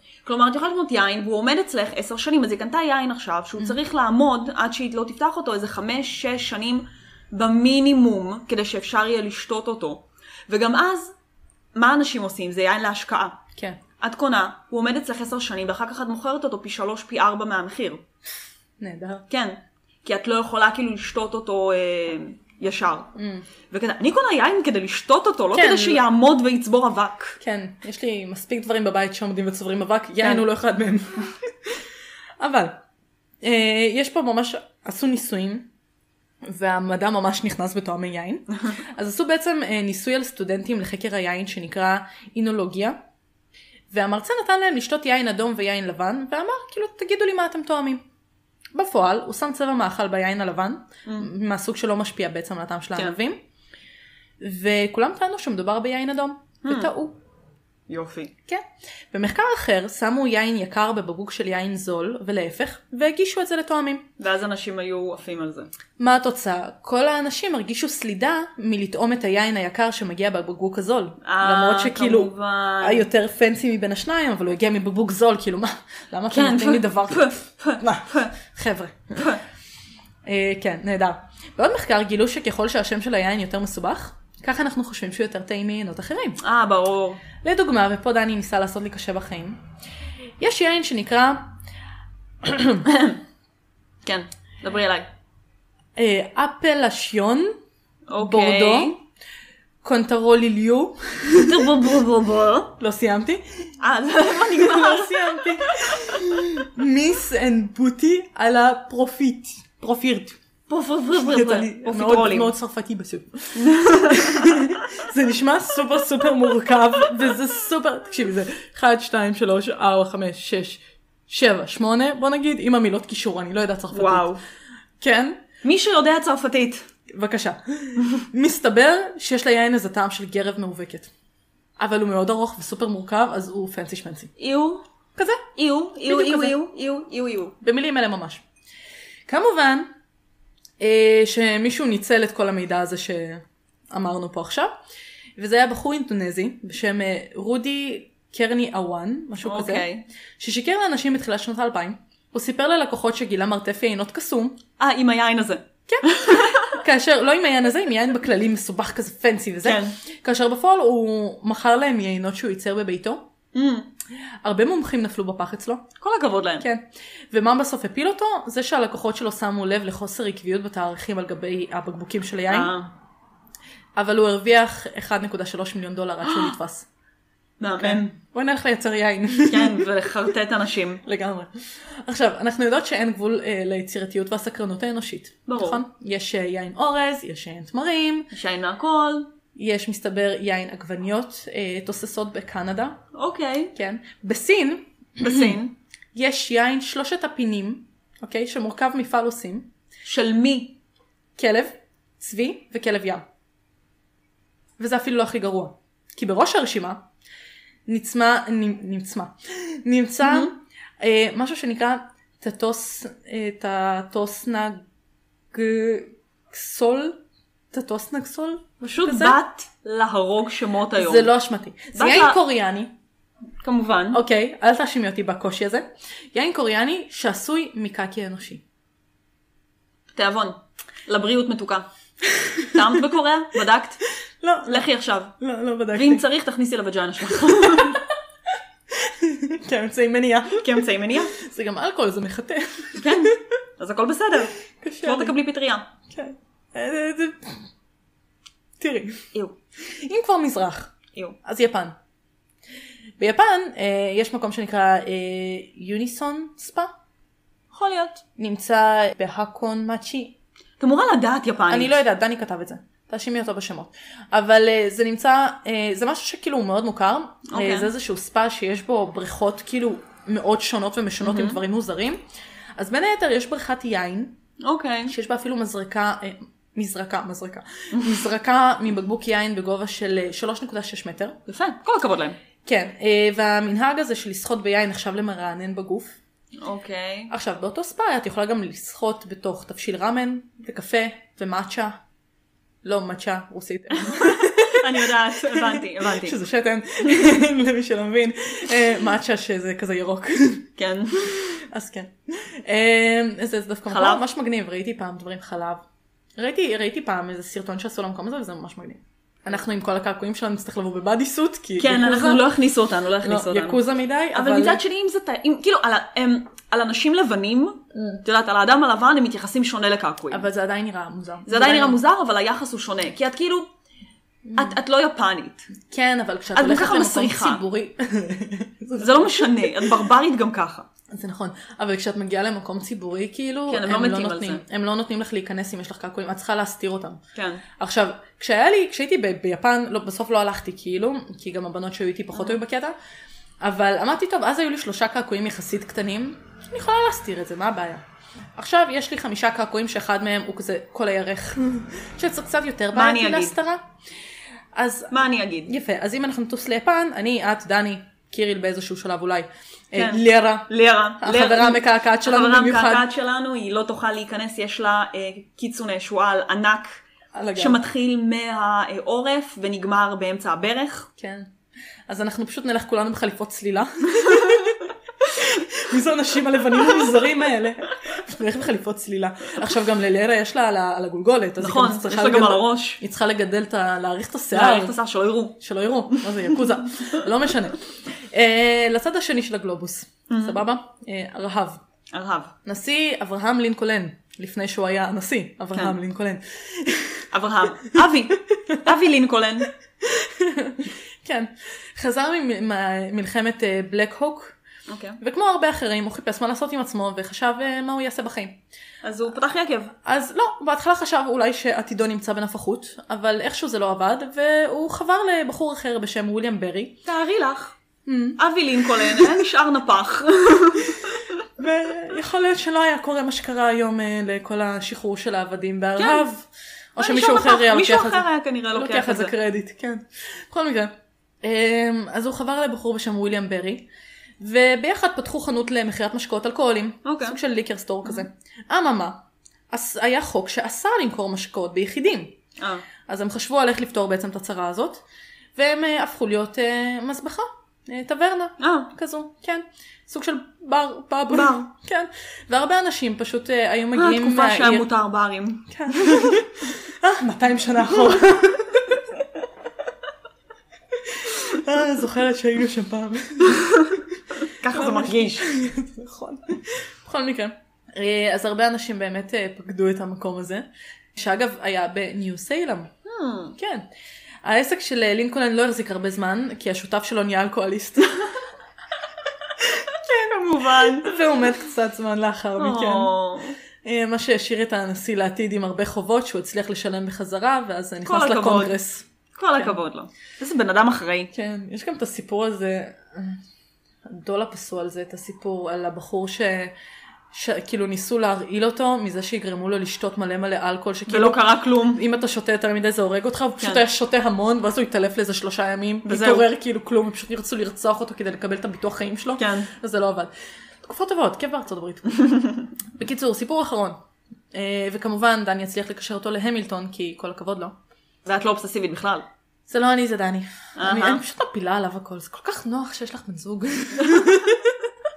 כלומר, את יכולה לקנות יין, והוא עומד אצלך עשר שנים, אז היא קנתה יין עכשיו, שהוא צריך לעמוד עד שהיא לא תפתח אותו איזה חמש, שש שנים במינימום, כדי שאפשר יהיה לשתות אותו. וגם אז, מה אנשים עושים? זה יין להשקעה. כן. את קונה, הוא עומד אצלך עשר שנים, ואחר כך את מוכרת אותו פי שלוש, פי ארבע מהמחיר. נהדר. כן, כי את לא יכולה כאילו לשתות אותו אה, ישר. וכזה, אני קונה יין כדי לשתות אותו, לא כן. כדי שיעמוד ויצבור אבק. כן, יש לי מספיק דברים בבית שעומדים וצוברים אבק, יין כן. הוא לא אחד מהם. אבל, אה, יש פה ממש, עשו ניסויים, והמדע ממש נכנס בתואמי יין. אז עשו בעצם אה, ניסוי על סטודנטים לחקר היין שנקרא אינולוגיה, והמרצה נתן להם לשתות יין אדום ויין לבן, ואמר, כאילו, תגידו לי מה אתם תואמים. בפועל, הוא שם צבע מאכל ביין הלבן, מהסוג שלא משפיע בעצם על הטעם של Mm. כן. הענבים, וכולם טענו שמדובר ביין אדום, Hmm. וטעו. יופי. כן. במחקר אחר שמו יין יקר בבקבוק של יין זול, ולהפך, והגישו את זה לתואמים. ואז אנשים היו עפים על זה. מה התוצאה? כל האנשים הרגישו סלידה מלטעום את היין היקר שמגיע בבקבוק הזול. אה, למרות שכאילו, כמובן. היותר פנסי מבין השניים, אבל הוא הגיע מבקבוק זול, כאילו מה? למה כן. אתם נותנים לי דבר כזה? מה? חבר'ה. אה, כן, נהדר. בעוד מחקר גילו שככל שהשם של היין יותר מסובך, ככה אנחנו חושבים שהוא יותר טעים מיינות אחרים. אה, ברור. לדוגמה, ופה דני ניסה לעשות לי קשה בחיים, יש יין שנקרא כן, דברי אליי. אה, אפלשיון אוקיי. בורדו, קונטרוליליו, בו, בו, בו, בו, בו. לא סיימתי, אה, זה כבר נגמר. לא סיימתי, מיס אנד בוטי על הפרופיט, פרופירט, בו, בו, בו, בו, יצא בו. לי מאוד פרופיטרולים. מאוד צרפתי בסוף, זה נשמע סופר סופר מורכב, וזה סופר, תקשיבי זה 1, 2, 3, 4, 5, 6, 7, 8, בוא נגיד, עם המילות קישור, אני לא יודעת צרפתית, וואו. כן, מי שיודע צרפתית. בבקשה. מסתבר שיש ליין איזה טעם של גרב מאובקת. אבל הוא מאוד ארוך וסופר מורכב, אז הוא פנסי שמנסי. איו, כזה, איו, איו, בדיוק איו, כזה. איו, איו, איו, איו. במילים אלה ממש. כמובן, אה, שמישהו ניצל את כל המידע הזה שאמרנו פה עכשיו, וזה היה בחור אינטונזי בשם אה, רודי קרני אוואן, משהו כזה, אוקיי. ששיקר לאנשים בתחילת שנות האלפיים. הוא סיפר ללקוחות שגילה מרתף יעינות קסום, אה, עם היין הזה. כאשר, לא עם היין הזה, עם יין בכללי מסובך כזה פנסי וזה. כן. כאשר בפועל הוא מכר להם יינות שהוא ייצר בביתו. Mm. הרבה מומחים נפלו בפח אצלו. כל הכבוד להם. כן. ומה בסוף הפיל אותו? זה שהלקוחות שלו שמו לב לחוסר עקביות בתאריכים על גבי הבקבוקים של היין, אה, אבל הוא הרוויח 1.3 מיליון דולר עד אה, שהוא נתפס. כן. מהמם. בוא נלך לייצר יין. כן, ולחרטט אנשים. לגמרי. עכשיו, אנחנו יודעות שאין גבול אה, ליצירתיות והסקרנות האנושית. ברור. נכון? יש אה, יין אורז, יש יין תמרים, יש יין מהכל. יש מסתבר יין עגבניות אה, תוססות בקנדה, אוקיי. כן. בסין בסין. יש יין שלושת הפינים, אוקיי? שמורכב מפלוסים, של מי? כלב, צבי וכלב ים. וזה אפילו לא הכי גרוע. כי בראש הרשימה נצמא, נ- נמצא, נמצא אה, משהו שנקרא טטוס, אה, טטוסנגסול, טטוסנגסול? פשוט כזה? באת להרוג שמות היום. זה לא אשמתי. זה באת יין ל- קוריאני, כמובן. אוקיי, אל תאשימי אותי בקושי הזה. יין קוריאני שעשוי מקקי אנושי. תיאבון. לבריאות מתוקה. טעמת בקוריאה? בדקת? לא, לכי עכשיו. לא, לא בדקתי. ואם צריך, תכניסי לווג'אנה שלך. כאמצעי מניעה. כן, כאמצעי מניעה. זה גם אלכוהול, זה מחטא. כן. אז הכל בסדר. קשה לא לי. תקבלי פטריה. כן. אה, אה, אה. תראי, איו, אם כבר מזרח, איו. אז יפן. ביפן אה, יש מקום שנקרא אה, יוניסון ספא, יכול להיות. נמצא בהקון מאצ'י. את אמורה לדעת יפנית. אני לא יודעת, דני כתב את זה. תאשימי אותו בשמות. אבל אה, זה נמצא, אה, זה משהו שכאילו הוא מאוד מוכר. אוקיי. אה, זה איזשהו ספא שיש בו בריכות כאילו מאוד שונות ומשונות עם דברים מוזרים. אז בין היתר יש בריכת יין, אוקיי. שיש בה אפילו מזרקה, אה, מזרקה, מזרקה, מזרקה מבקבוק יין בגובה של אה, 3.6 מטר. יפה, כל הכבוד להם. כן, אה, והמנהג הזה של לשחות ביין נחשב למרענן בגוף. אוקיי. עכשיו, באותו ספא את יכולה גם לשחות בתוך תבשיל ראמן, וקפה, ומאצ'ה. לא מאצ'ה רוסית, אני יודעת, הבנתי, הבנתי. שזה שתן, למי שלא מבין. אה, מאצ'ה שזה כזה ירוק. כן. אז כן. אה, זה זה דווקא חלב? מקום ממש מגניב, ראיתי פעם דברים חלב. ראיתי, ראיתי פעם איזה סרטון שעשו למקום הזה וזה ממש מגניב. אנחנו עם כל הקעקועים שלנו נצטרך לבוא בבאדי סוט, כי... כן, יקוזה- אנחנו לא הכניסו אותנו, לא הכניסו לא, אותנו. יקוזה מדי, אבל מצד שני, אם זה טעים, אם- כאילו, על ה- הם- על אנשים לבנים, את יודעת, על האדם הלבן, הם מתייחסים שונה לקעקועים. Mm. אבל זה עדיין נראה מוזר. זה עדיין נראה מוזר, אבל היחס הוא שונה. כי את כאילו, Mm. את- את לא יפנית. כן, אבל כשאת גם הולכת ככה למקום מסריחה. ציבורי... זה לא משנה, את ברברית גם ככה. זה נכון, אבל כשאת מגיעה למקום ציבורי, כאילו, כן, הם לא מתים על נותנים, הם לא נותנים לך להיכנס אם יש לך קעקועים, את צריכה להסתיר אותם. כן. עכשיו, כשהיה לי, כשהייתי ב- ביפן, לא, בסוף לא הלכתי כאילו, כי גם הבנות שהיו איתי אה. פחות היו בקטע, אבל אמרתי, טוב, אז היו לי שלושה קעקועים יחסית קטנים, אני יכולה להסתיר את זה, מה הבעיה? עכשיו יש לי חמישה קעקועים שאחד מהם הוא כזה כל הירך, שזה קצת יותר מה אני בעייתי אגיד? להסתרה. אז מה אני אגיד? יפה, אז אם אנחנו נטוס ליפן, אני, את, דני, קיריל באיזשהו שלב אולי, כן. כן. לרה, לרה. החברה המקעקעת שלנו החברה במיוחד, המקעקעת שלנו, היא לא תוכל להיכנס, יש לה אה, קיצונה שועל ענק, על הגב. שמתחיל מהעורף ונגמר באמצע הברך. כן. אז אנחנו פשוט נלך כולנו בחליפות צלילה. מי זה הנשים הלבנים המוזרים האלה? אנחנו נלך בחליפות צלילה. עכשיו גם ללרה יש לה על ה- על הגולגולת. אז היא נכון, צריכה יש לה גם לגדל- על הראש. היא צריכה לגדל את ה... להעריך את להאריך השיער. את השיער שלא יראו. שלא יראו, מה זה יקוזה, לא משנה. אה, לצד השני של הגלובוס, Mm-hmm. סבבה? אה, רהב. ארהב. נשיא אברהם לינקולן, לפני שהוא היה הנשיא, אברהם כן. לינקולן. אברהם. אבי. אבי לינקולן. כן. חזר ממ- ממלחמת אה, בלק הוק, אוקיי. וכמו הרבה אחרים, הוא חיפש מה לעשות עם עצמו וחשב אה, מה הוא יעשה בחיים. אז הוא פתח יקב. אז לא, בהתחלה חשב אולי שעתידו נמצא בנפחות, אבל איכשהו זה לא עבד, והוא חבר לבחור אחר בשם וויליאם ברי, תארי לך. אבי לינקולן היה נשאר נפח. ויכול להיות שלא היה קורה מה שקרה היום אה, לכל השחרור של העבדים בארהב, כן. או היה שמישהו נשאר אחר היה נפח. מישהו לוקח את זה. אחר היה כנראה לוקח את זה קרדיט, כן. בכל מקרה. אמ, אז הוא חבר לבחור בשם וויליאם ברי, וביחד פתחו חנות למכירת משקאות אלכוהולים. אוקיי. סוג של ליקר סטור כזה. אממה, אז היה חוק שאסר למכור משקאות ביחידים. אה. אז הם חשבו על איך לפתור בעצם את הצרה הזאת, והם אה, הפכו להיות אה, מזבחה, אה, טברנה. אה. כזו, כן. סוג של בר, פאב. בר. כן. והרבה אנשים פשוט אה, היו אה, מגיעים התקופה שהיה מותר ברים. כן. אה, 200 שנה אחורה. אה, זוכרת שהיינו שם פעם. ככה זה מרגיש. נכון. בכל מקרה. אה, אז הרבה אנשים באמת אה, פקדו את המקום הזה, שאגב היה בניו סיילם, כן. העסק של אה, לינקולן לא החזיק הרבה זמן, כי השותף שלו נהיה אלכוהוליסט, כן, כמובן. לא, והוא מת קצת זמן לאחר מכן. או, אה, מה שהשאיר את הנשיא לעתיד עם הרבה חובות שהוא הצליח לשלם בחזרה, ואז זה נכנס הכבוד. לקונגרס. כל הכבוד לו. איזה בן אדם אחראי. כן, יש גם את הסיפור הזה, דולה פסו על זה, את הסיפור על הבחור ש... שכאילו ניסו להרעיל אותו מזה שיגרמו לו לשתות מלא מלא אלכוהול, ולא שכאילו קרה כלום. אם אתה שותה יותר מדי זה הורג אותך, הוא פשוט כן. היה שותה המון ואז הוא התעלף לאיזה שלושה ימים, וזהו. התעורר כאילו כלום, הם פשוט ירצו לרצוח אותו כדי לקבל את הביטוח חיים שלו, כן. אז זה לא עבד. תקופות טובות, כיף בארצות הברית. בקיצור, סיפור אחרון, אה, וכמובן דני יצליח לקשר אותו להמילטון כי כל הכבוד לו. ואת לא אובססיבית בכלל. זה לא אני, זה דני. אני, אהה. אני פשוט מפילה עליו הכל, זה כל כך נוח שיש לך בן זוג.